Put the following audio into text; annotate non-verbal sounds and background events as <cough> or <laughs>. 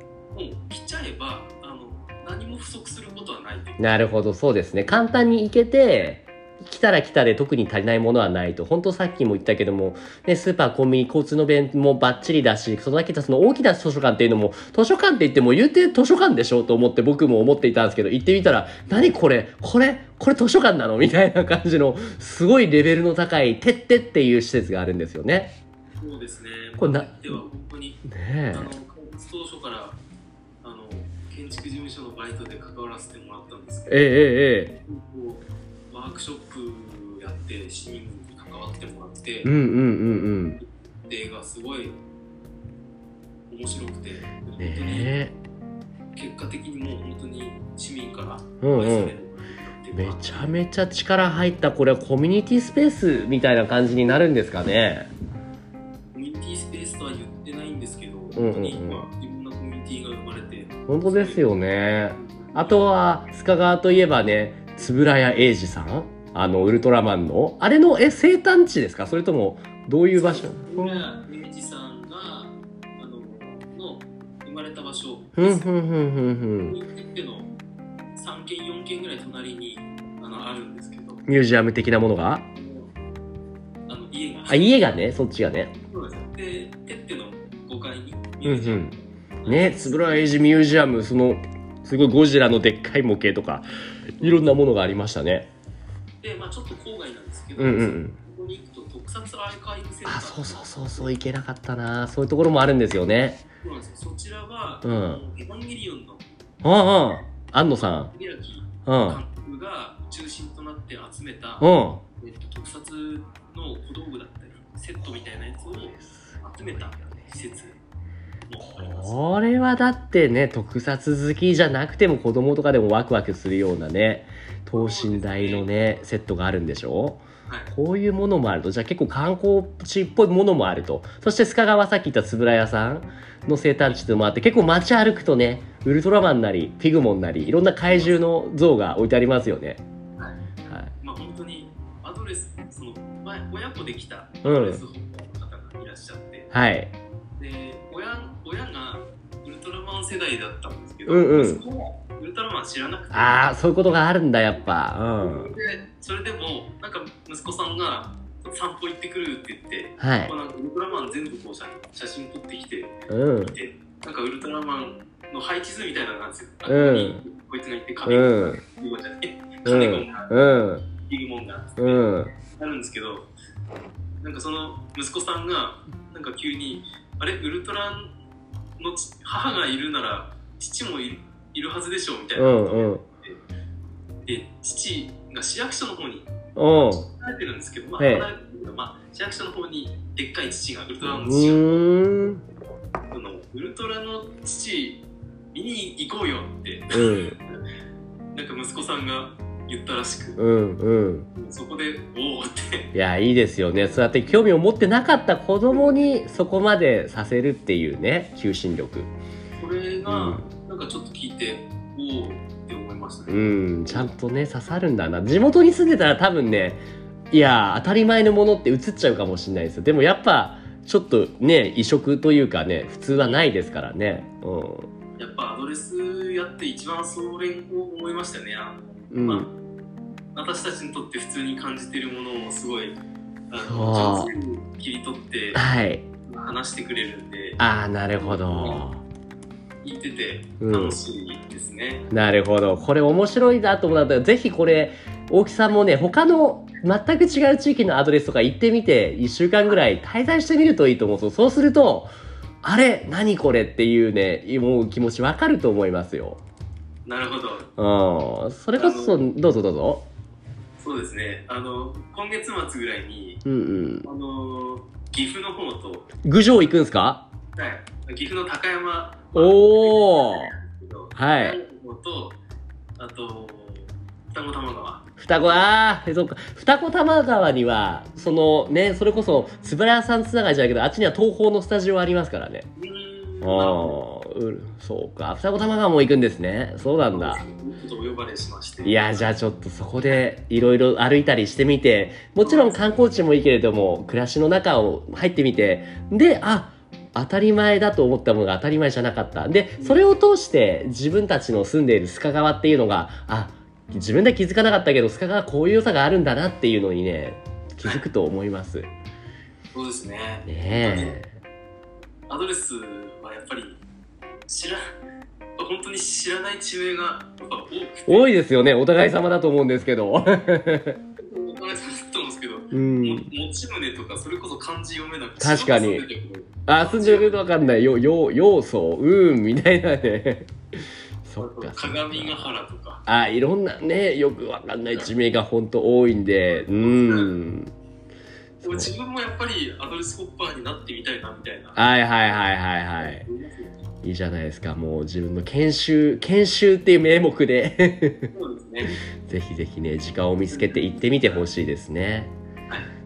もう来ちゃえばあの何も不足することはないというなるほどそうですね簡単に行けて来たら来たで特に足りないものはないと本当さっきも言ったけども、ね、スーパーコンビニ交通の便もバッチリだしそのだけだその大きな図書館っていうのも図書館って言っても言うて図書館でしょと思って僕も思っていたんですけど行ってみたら何これこれこれ図書館なのみたいな感じのすごいレベルの高い「てって」っていう施設があるんですよね。そうですねこれなでは本当に、ねあえの開発当初からあの建築事務所のバイトで関わらせてもらったんですけどええええこうワークショップやって市民に関わってもらってえうんうんうん映画すごい面白くてう本ん。当にねえ結果的にもう本当に市民からうん愛されうるんようになってめちゃめちちゃ力入ったこれはコミュニティスペースみたいな感じになるんですかねコミュニティスペースとは言ってないんですけど、んうん本当に今いろんなコミュニティが生まれて本当ですよねあとは須賀川といえばね円谷英二さんあのウルトラマンのあれのえ生誕地ですかそれともどういう場所これは明治さんがあのの生まれた場所ふんですふんふんふんふんに行っての3軒4軒ぐらい隣にあのあるんですけどミュージアム的なものがあの家があ家がねそっちがねそうなんですよでてっての5階にうんうんね円谷英二ミュージアムそのすごいゴジラのでっかい模型とかいろんなものがありましたねで、まあ、ちょっと郊外なんですけど、うんうんうんここに行くと特撮アーカイブセンターあそうそうそうそう行けなかったなそういうところもあるんですよねそうなんですよそちらは、うんあのエヴァンゲリオンのうんうん安野さ宮城んうん監督が中心となって集めた、うんえっと、特撮の小道具だったりセットみたいなやつを集めた施設もあります。これはだってね特撮好きじゃなくても子供とかでもワクワクするようなね等身大のねセットがあるんでしょはいこういうものもあるとじゃあ結構観光地っぽいものもあるとそして須賀川さっき言ったつぶら屋さんの生誕地でもあって結構街歩くとねウルトラマンなりフィグモンなりいろんな怪獣の像が置いてありますよねはいはいまあ、本当にアドレスその前親子できたアうんドレス保護の方がいらっしゃって、はいで親親がウルトラマン世代だったんですけど、うんうん息子もウルトラマン知らなくてああそういうことがあるんだやっぱうんでそれでもなんか息子さんが散歩行ってくるって言って、はいこうなんかウルトラマン全部こう写写真撮ってきてうんでなんかウルトラマンの配置図みたいなのなんですよ、うんこいつがいてう壁が、んビゴンじゃないうん金ゴンがうんビグモンがうんあるんですけどなんかその息子さんがなんか急に「あれウルトラのち母がいるなら父もいるいるはずでしょ」みたいなうことんをう言んって、父が市役所の方にうん離れてるんですけど、まあええ離れてるけどまあ、市役所の方にでっかい父がウルトラのう父がーんそのウルトラの父見に行こうよってうんなんか息子さんが言ったらしくうんうんそこで「おお」っていやいいですよねそうやって興味を持ってなかった子供にそこまでさせるっていうね求心力これうがんなんかちょっと聞いて「おお」って思いましたね。うんちゃんとね刺さるんだな地元に住んでたら多分ねいや当たり前のものって映っちゃうかもしれないですよでもやっぱちょっとね異色というかね普通はないですからねうやっぱアドレスやって一番それを思いましたね。あん、うまん、あ、私たちにとって普通に感じているものをすごいあそのう上手に切り取ってはい話してくれるんでああなるほど聞いててうん楽しいですね。なるほどこれ面白いなと思ったらぜひこれ大木さんもね他の全く違う地域のアドレスとか行ってみて1週間ぐらい滞在してみるといいと思うんですよそうするとあれ何これっていうねもう気持ちわかると思いますよ。なるほどうんそれこそあどうぞどうぞ。そうですねあの今月末ぐらいにうんうん。あの岐阜の方と、郡上行くんすか？はい、岐阜の高山おーは高い。山の方とあと双子玉川双子あーそうか双子玉川にはそのねそれこそつぶらやさんつながりじゃないけどあっちには東宝のスタジオありますからね。うーんああ、うんそうか。双子玉川も行くんですね。そうなんだ。ちょっとお呼ばれしまして。いや、じゃあちょっとそこでいろいろ歩いたりしてみて、もちろん観光地もいいけれども、暮らしの中を入ってみて、で、あ当たり前だと思ったものが当たり前じゃなかった。で、それを通して自分たちの住んでいる須賀川っていうのが、あ自分では気づかなかったけど、須賀川こういう良さがあるんだなっていうのにね、気づくと思います。ねそうですね。え。アドレスはやっぱり知ら、本当に知らない地名がやっぱ多くて、多いですよね。お互い様だと思うんですけど。お金さんだと思うんですけど、もうん。持ち胸とかそれこそ漢字読めなくて、確かに調べてもあ、住んでるとわかんない。よ、よ、要素、うーん、みたいな <laughs> ね。そっか。そっか鏡ヶ原とか、あいろんなねよくわかんない地名がほんと多いんでうんそう自分もやっぱりアドレスホッパーになってみたいなみたいな。はいはいはいはいはいいいじゃないですかもう自分の研修研修っていう名目でそうですね。ぜひぜひね時間を見つけて行ってみてほしいですねはい